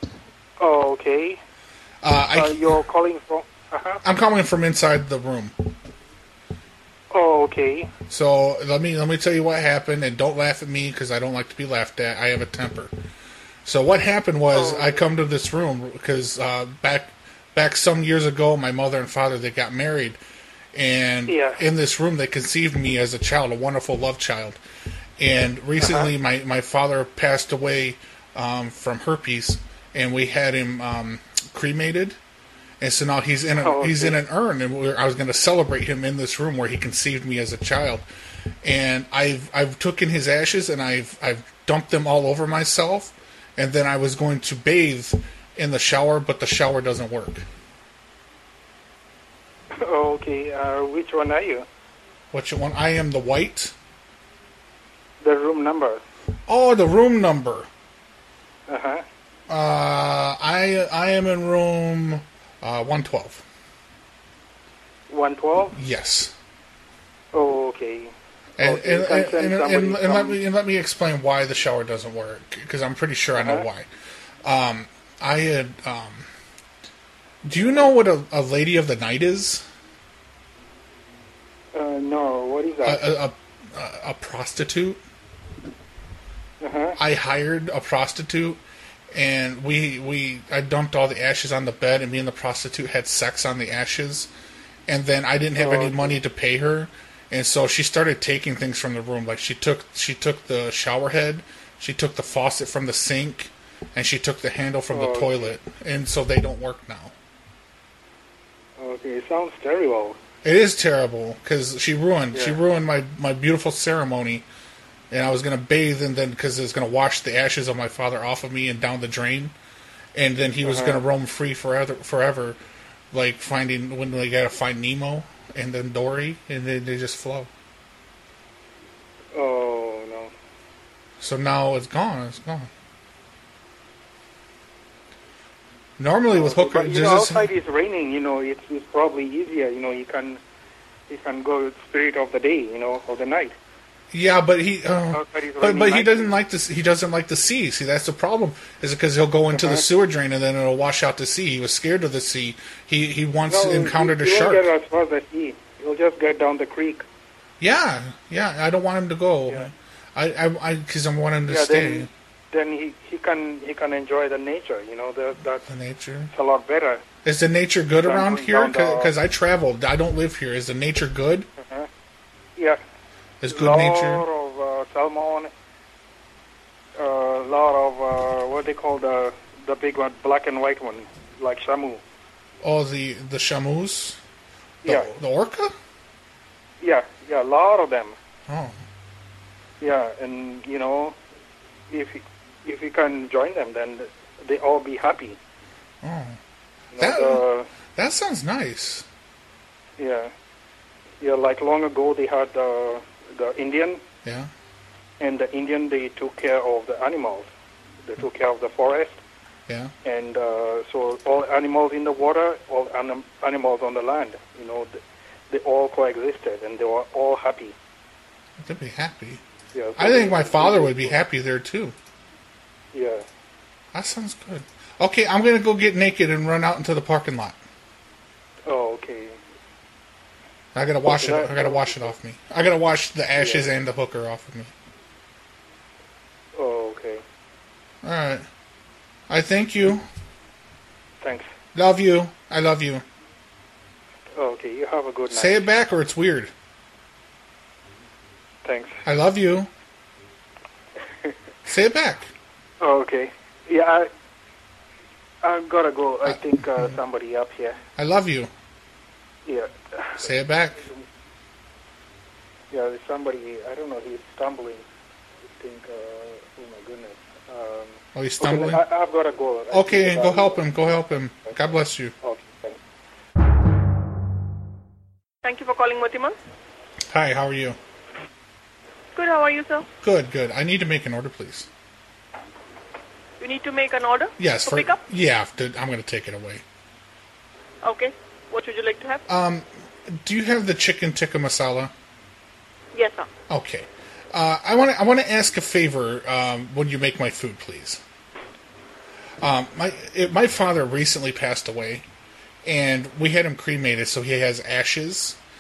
Oh, okay. Uh, I, Uh, you're calling from. Uh-huh. I'm calling from inside the room. Oh, okay. So let me let me tell you what happened, and don't laugh at me because I don't like to be laughed at. I have a temper. So what happened was I come to this room because uh, back back some years ago, my mother and father they got married, and Yeah. in this room they conceived me as a child, a wonderful love child. And recently, my my father passed away um, from herpes, and we had him um, cremated And so now he's in a, Oh, he's okay. in an urn, and we're, I was going to celebrate him in this room where he conceived me as a child. And I've I've taken his ashes and I've I've dumped them all over myself, and then I was going to bathe in the shower, but the shower doesn't work. okay. Uh, which one are you? What you want? I am the white. The room number. Oh, the room number. Uh huh. Uh, I I am in room uh, one twelve. One twelve. Yes. Oh, okay. And, Okay, and, thanks, and, and, thanks, and, Oh, somebody and let come. me and let me explain why the shower doesn't work because I'm pretty sure I know Uh-huh. why. Um, I had. Um, do you know what a, a lady of the night is? Uh, no. What is A that? a, a, a prostitute. Uh-huh. I hired a prostitute, and we we I dumped all the ashes on the bed, and me and the prostitute had sex on the ashes, and then I didn't have Oh, any okay. money to pay her, and so she started taking things from the room. Like she took she took the shower head, she took the faucet from the sink, and she took the handle from Oh, the okay. toilet, and so they don't work now. Okay. Sounds terrible. It is terrible because she ruined she Yeah. ruined my my beautiful ceremony, and I was gonna bathe and then because it was gonna wash the ashes of my father off of me and down the drain, and then he was Uh-huh. gonna roam free forever forever, like finding when they gotta find Nemo and then Dory and then they just flow. Oh no. So now it's gone. It's gone. Normally with Okay, hooker, but, does you know, this- outside it's raining. You know, it's, it's probably easier. You know, you can you can go with spirit of the day. You know, of the night. yeah, but he. uh, Outside it's But raining but he night. doesn't like the he doesn't like the sea. See, that's the problem. Is because he'll go into the Uh-huh. sewer drain and then it'll wash out to sea. He was scared of the sea. He he once No, encountered you, a you shark. Won't get as far as the sea. You'll just get down the creek. yeah, yeah. I don't want him to go. Yeah. I I I because I want him to yeah, stay then then he, he can he can enjoy the nature. You know, that that's the nature. a lot better. Is the nature good I'm around going here? down the- Because I traveled. I don't live here. Is the nature good? Yeah, Is good lot nature? of uh, salmon. A uh, lot of uh, what they call the the big one, black and white one, like Oh. shamu. All the the shamus. The, Yeah, The orca. yeah, yeah. A lot of them. Oh. Yeah, and you know, if if you can join them, then they all be happy. Oh, You know, That- the- that sounds nice. yeah, yeah. Like long ago, they had uh, the Indian, Yeah. and the Indian they took care of the animals. They took care of the forest, Yeah. and uh, so all animals in the water, all anim- animals on the land. You know, th- they all coexisted, and they were all happy. They'd be happy. Yeah, so I think they- my father would be happy there too. Yeah. That sounds good. Okay, I'm gonna go get naked and run out into the parking lot. Oh, okay. I gotta wash it. Okay, that- I gotta wash it off me. I gotta wash the ashes and the hooker off of me. Oh, okay. All right. I thank you. Thanks. Love you. I love you. Oh, Okay. You have a good night. Say it back or it's weird. Thanks. I love you. Say it back. Oh, okay. Yeah, I, I've got to go. I think uh, somebody up here. I love you. Yeah, Say it back. yeah, there's somebody. I don't know. He's stumbling. I think, uh, oh my goodness. Um, Oh, he's stumbling. Okay, I, I've got to go. I Okay, think, uh, go help him. Go help him. God bless you. Okay, thanks. Thank you for calling Motima. Hi, how are you? Good, how are you, sir? Good, good. I need to make an order, please. You need to make an order? Yes, for, for pickup? yeah, to- I'm gonna take it away. Okay. What would you like to have? Do you have the chicken tikka masala? yes, sir. Okay. Uh, I want to I want to ask a favor um, when you make my food, please. Um, my it, my father recently passed away, and we had him cremated, so he has ashes.